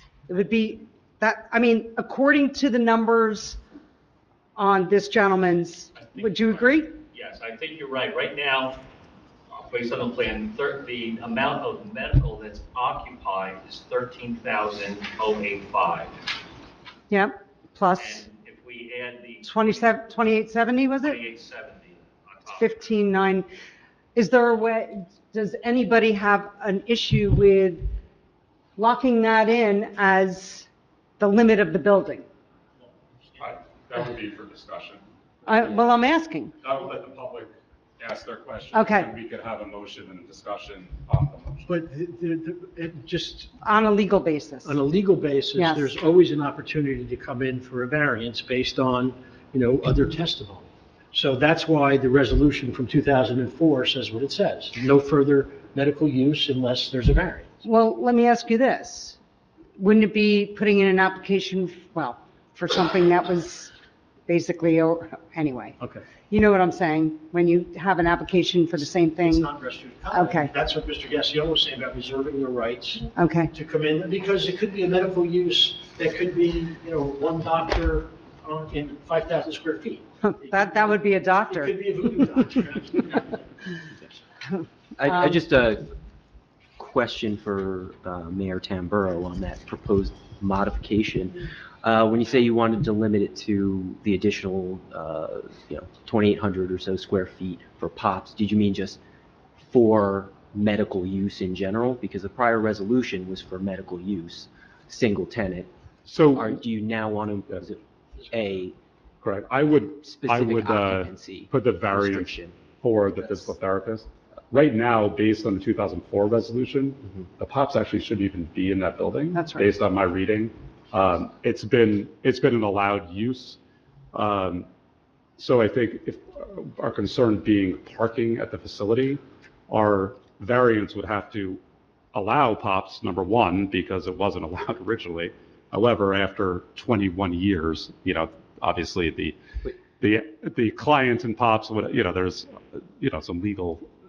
It would be that, I mean, according to the numbers on this gentleman's, would you agree? Yes, I think you're right. Right now, uh, based on the plan, thir- the amount of medical that's occupied is 13,085. Yep, And plus if we add the 27, 2870, was it? 2870 on top. 15,9. Is there a way, does anybody have an issue with locking that in as the limit of the building? I- That would be for discussion. I, well, I'm asking. I would let the public ask their questions. Okay. And we could have a motion and a discussion on the motion. But the- the- the- it just, On a legal basis. on a legal basis, Yes. there's always an opportunity to come in for a variance based on, you know, other testimony. So that's why the resolution from 2004 says what it says, no further medical use unless there's a variance. Well, let me ask you this. Wouldn't it be putting in an application, well, for something that was basically, or, anyway, Okay. you know what I'm saying? When you have an application for the same It's thing? not restricted conduct. Okay. That's what Mr. Gassion was saying about reserving your rights Okay, to come in, because it could be a medical use, that could be, you know, one doctor on- in 5,000 square feet. that, that would be a It could doctor. be a voodoo doctor. I, I Um, just a question for uh, Mayor Tamburo on that proposed modification. Uh, When you say you wanted to limit it to the additional, uh, you know, 2,800 or so square feet for POPs, did you mean just for medical use in general? Because the prior resolution was for medical use, single tenant. Or So, do you now want to impose a correct, I would, I specific would uh, occupancy put the variance restriction? for the physical therapist. Right now, based on the 2004 Mm-hmm. resolution, the POPs actually shouldn't even be in that building. That's right. Based on my reading. Um, It's been, it's been an allowed use. Um, So I think if, uh, our concern being parking at the facility, our variance would have to allow POPs, number one, because it wasn't allowed originally. However, after 21 years, you know, obviously the, the, the clients and POPs would, you know, there's, you know, some legal